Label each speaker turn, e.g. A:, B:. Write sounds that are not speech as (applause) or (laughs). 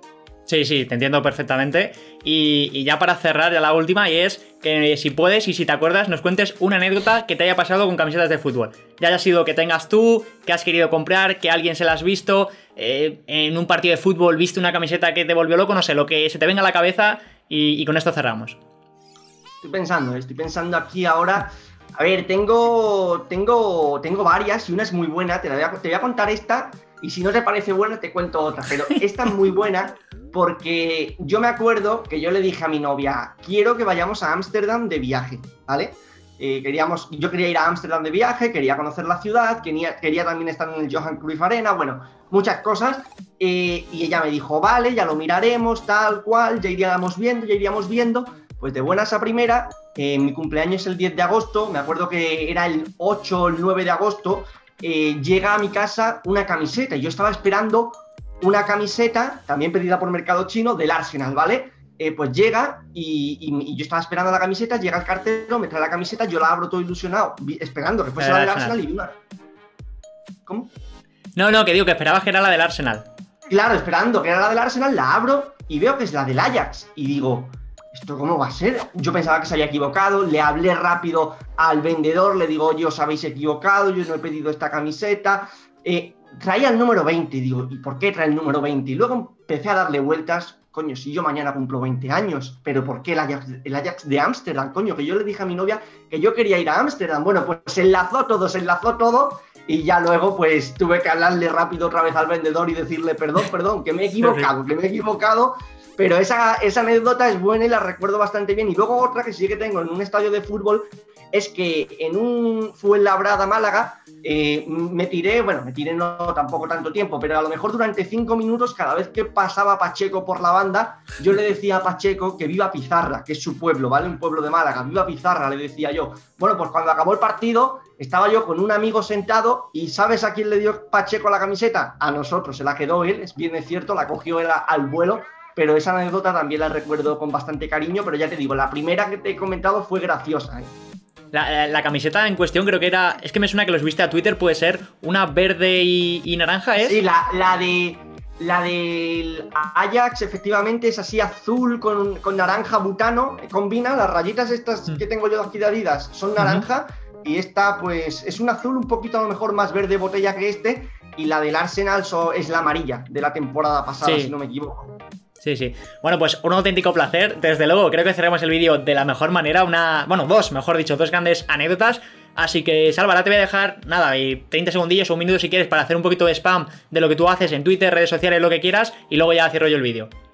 A: Sí, sí, te entiendo perfectamente. Y, ya para cerrar, ya la última, y es que si puedes y si te acuerdas, nos cuentes una anécdota que te haya pasado con camisetas de fútbol. Ya haya sido que tengas tú, que has querido comprar, que alguien se la has visto, eh, en un partido de fútbol viste una camiseta que te volvió loco, no sé, lo que se te venga a la cabeza y, con esto cerramos.
B: Estoy pensando, estoy pensando aquí ahora. A ver, tengo, tengo, tengo varias y una es muy buena. Te, te voy a contar esta y si no te parece buena te cuento otra. Pero esta es muy buena (laughs) porque yo me acuerdo que yo le dije a mi novia, quiero que vayamos a Ámsterdam de viaje, ¿vale? Eh, queríamos, yo quería ir a Ámsterdam de viaje, quería conocer la ciudad, quería, quería también estar en el Johan Cruyff Arena, bueno, muchas cosas. eh, y ella me dijo, vale, ya lo miraremos, tal cual, ya iríamos viendo, ya iríamos viendo. Pues de buenas a primera, eh, mi cumpleaños es el 10 de agosto, me acuerdo que era el 8 o el 9 de agosto, llega a mi casa una camiseta y yo estaba esperando una camiseta, también pedida por Mercado Chino, del Arsenal, ¿vale? Eh, pues llega y, yo estaba esperando la camiseta, llega el cartero, me trae la camiseta, yo la abro todo ilusionado, esperando que fuese la, del Arsenal, y una...
A: ¿Cómo? No, no, que digo que esperabas que era la del Arsenal.
B: Claro, esperando que era la del Arsenal, la abro y veo que es la del Ajax. Y digo, ¿esto cómo va a ser? Yo pensaba que se había equivocado, le hablé rápido al vendedor, le digo, oye, os habéis equivocado, yo no he pedido esta camiseta. Eh, traía el número 20 y digo, ¿y por qué trae el número 20? Y luego empecé a darle vueltas, coño, si yo mañana cumplo 20 años, pero ¿por qué el Ajax, de Ámsterdam? Coño, que yo le dije a mi novia que yo quería ir a Ámsterdam. Bueno, pues se enlazó todo, se enlazó todo y ya luego pues tuve que hablarle rápido otra vez al vendedor y decirle, perdón, perdón, que me he equivocado, que me he equivocado. Pero esa, esa anécdota es buena y la recuerdo bastante bien. Y luego otra que sí que tengo en un estadio de fútbol es que en un Fuenlabrada Málaga eh, me tiré, bueno, me tiré no tampoco tanto tiempo, pero a lo mejor durante cinco minutos, cada vez que pasaba Pacheco por la banda, yo le decía a Pacheco que viva Pizarra, que es su pueblo, ¿vale? Un pueblo de Málaga, viva Pizarra, le decía yo. Bueno, pues cuando acabó el partido, estaba yo con un amigo sentado y ¿sabes a quién le dio Pacheco la camiseta? A nosotros, se la quedó él, es bien cierto, la cogió era al vuelo pero esa anécdota también la recuerdo con bastante cariño, pero ya te digo, la primera que te he comentado fue graciosa. ¿eh?
A: La, camiseta en cuestión creo que era. Es que me suena que los viste a Twitter, puede ser una verde y, naranja, ¿es?
B: Sí, la, la de. La del Ajax, efectivamente, es así azul con, naranja butano. Combina las rayitas estas mm. que tengo yo aquí de Adidas, son naranja. Y esta, pues, es un azul un poquito a lo mejor más verde botella que este. Y la del Arsenal es la amarilla de la temporada pasada, si no me equivoco.
A: Sí, sí. Bueno, pues un auténtico placer. Desde luego, creo que cerremos el vídeo de la mejor manera. Una. Bueno, dos, mejor dicho, dos grandes anécdotas. Así que, Salva, ahora te voy a dejar, nada, 30 segundillos o un minuto si quieres para hacer un poquito de spam de lo que tú haces en Twitter, redes sociales, lo que quieras, y luego ya cierro yo el vídeo.